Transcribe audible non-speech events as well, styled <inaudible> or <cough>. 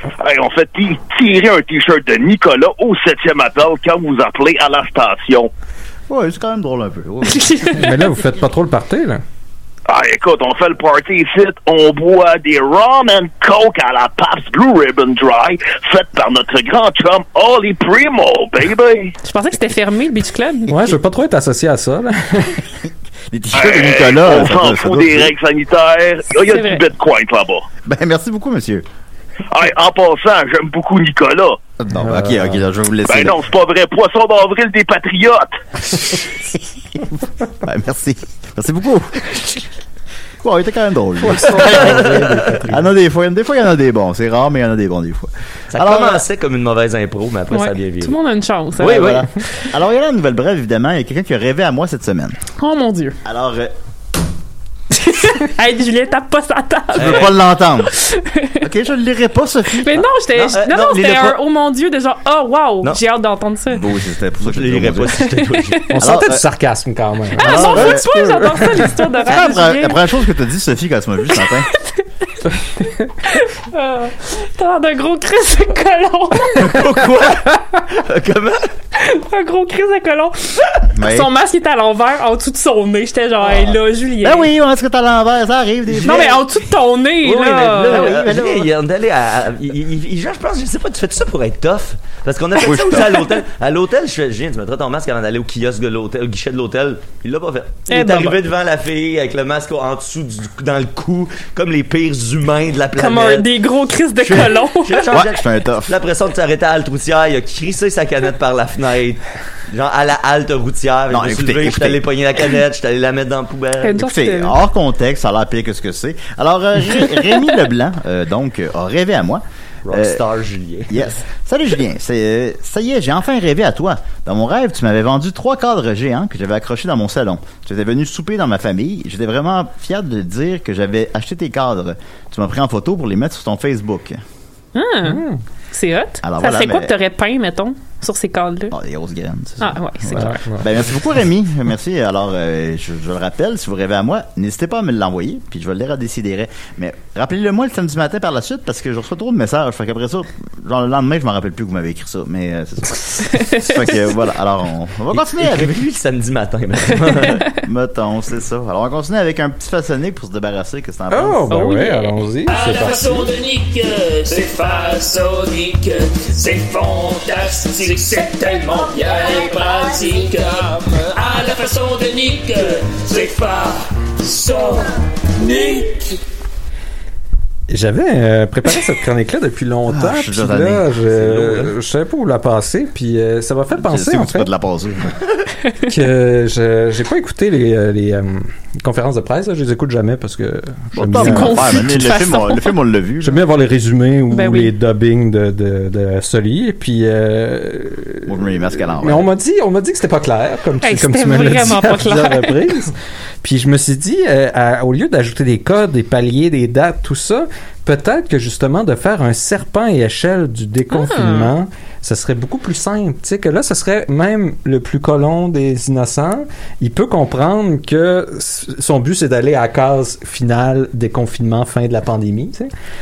Hey, on fait ti- tirer un t-shirt de Nicolas au septième appel quand vous appelez à la station. Ouais, c'est quand même drôle un peu. ouais. <laughs> Mais là, vous faites pas trop le party, <laughs> là. Ah, écoute, on fait le party ici, on boit des rum and coke à la Pabst Blue Ribbon Dry, faite par notre grand chum Oli Primo, baby. Je pensais que c'était fermé, le Beach Club. Ouais, je veux pas trop être associé à ça, là. Les t-shirts de Hey, Nicolas. on ça s'en doit- ça fout doit- des règles sanitaires. Il y a C'est vrai. du bitcoin là-bas. Ben, merci beaucoup, monsieur. Hey, en passant, j'aime beaucoup Nicolas. Non, ben, ok, ok, là, je vais vous laisser. Ben là. <laughs> non, c'est pas vrai. Poisson d'avril des patriotes. Ben, merci. Merci <laughs> beaucoup. Bon, il était quand même drôle. lui. <laughs> il y en a des fois, des fois, il y en a des bons. C'est rare, mais il y en a des bons des fois. Ça Alors, euh, commençait comme une mauvaise impro, mais après, Ouais. ça a bien Tout viré. le monde a une chance. hein. Oui, oui. Voilà. <laughs> Alors, il y a la nouvelle brève, évidemment. Il y a quelqu'un qui a rêvé à moi cette semaine. Oh mon Dieu. Alors, euh, Hey, Julien, tape pas sa table. je veux pas l'entendre. <laughs> ok, je ne lirai pas, Sophie. Mais non, j'étais. Non, euh, Non, non, non, les c'était deux un fois- oh mon Dieu, de genre, oh wow, Non. j'ai hâte d'entendre ça. Bon, c'était pour ça que Je je lirais pas si j'étais toi. On sentait euh, du sarcasme, quand même. Ah, j'en ouais, fous de toi, j'entends ça, l'histoire de C'est quoi la, Rage. pre- la première chose que t'as dit, Sophie, quand tu m'as vu ce <laughs> matin? Euh, T'as d'un gros crise de colon. <laughs> <laughs> Comment? un gros crise de colon. Mais- Son masque était à l'envers, en dessous de son nez. J'étais genre, hey, là, Julien. Ben oui, on est-ce que t'as l'envers? Ça arrive des Non, mais en dessous de ton nez, Oui, oui, Ah là. Ben mais là, oui, mais là- Julien, il est allé à- à- il- il- il- genre, je pense, je sais pas, tu fais tout ça pour être tough. Parce qu'on a fait ça aussi à l'hôtel. À l'hôtel, je fais, Julien, tu mettras ton masque avant d'aller au kiosque de l'hôtel, au guichet de l'hôtel. Il l'a pas fait. Il Eh est ben, arrivé ben. devant la fille avec le masque en dessous, du- dans le cou, comme les pires humains de la planète. Comme un des gros crises de colon. J'ai changé- Ouais, je fais un tough. La pression de s'arrêter à halte routière, il a crissé sa canette par la fenêtre. Genre à la halte routière, Non, je me suis écoutez, levé, je suis écoutez. allé pogner la canette, je suis allé la mettre dans la Euh, poubelle. C'est hors contexte, ça a l'air pire que ce que c'est. Alors, euh, Ré- Rémi Leblanc, euh, donc, euh, a rêvé à moi. Euh, Rockstar Julien. Yes. Salut Julien, c'est euh, ça y est, j'ai enfin rêvé à toi. Dans mon rêve, tu m'avais vendu trois cadres géants que j'avais accrochés dans mon salon. Tu étais venu souper dans ma famille. J'étais vraiment fier de dire que j'avais acheté tes cadres. Tu m'as pris en photo pour les mettre sur ton Facebook. Ah, C'est hot. Alors ça voilà, serait quoi mais- que t'aurais peint, mettons, sur ces cadres-là? Oh, des grosses graines. c'est ça. Ah, ouais, c'est Ouais, clair. ouais. Ben, merci beaucoup Rémi. Merci. Alors euh, je, je le rappelle, si vous rêvez à moi, n'hésitez pas à me l'envoyer, puis je vais le lire à décider. Mais rappelez-le moi le samedi matin par la suite parce que je reçois trop de messages. Fait qu'après ça, genre le lendemain, je me rappelle plus que vous m'avez écrit ça. Mais euh, c'est ça. fait que voilà. Alors on, on va continuer avec <laughs> <laughs> Écrivez lui le samedi matin. maintenant. Mettons, c'est ça. Alors, on continue avec un petit façonné pour se débarrasser. Qu'est-ce que t'en Oh, penses? ben Oh, ouais, yeah. allons-y. À Ah, C'est Ah, la parti. façon de Nick, euh, c'est façonnique, c'est fantastique, c'est tellement bien et pratique. À la façon de Nick, euh, c'est façonnique. J'avais euh, préparé cette chronique-là depuis longtemps, Ah, je suis puis désolé. là, C'est hein. je, je savais pas où la passer, puis euh, ça m'a fait Je sais penser où en tu vas fait de la passer. que je j'ai pas écouté les, euh, les, euh, conférences de presse, là. je les écoute jamais parce que j'aime Bon, bien, on va confus, faire, de mais toute le, film, façon. on, le film, on l'a vu. là. j'aime bien voir les résumés ou Ben oui. les dubbings de de, de Soli, et puis euh, Moi, je mets les masques à l'envers. Mais on m'a dit, on m'a dit que c'était pas clair, comme tu, Hey, comme tu c'était me l'as dit vraiment à pas plusieurs clair. reprises. Puis je me suis dit, euh, à- au lieu d'ajouter des codes, des paliers, des dates, tout ça, peut-être que justement de faire un serpent et échelle du déconfinement, Ah. ça serait beaucoup plus simple. Tu sais que là, ce serait même le plus colon des innocents. Il peut comprendre que s- son but c'est d'aller à la case finale des confinements, fin de la pandémie. tu sais.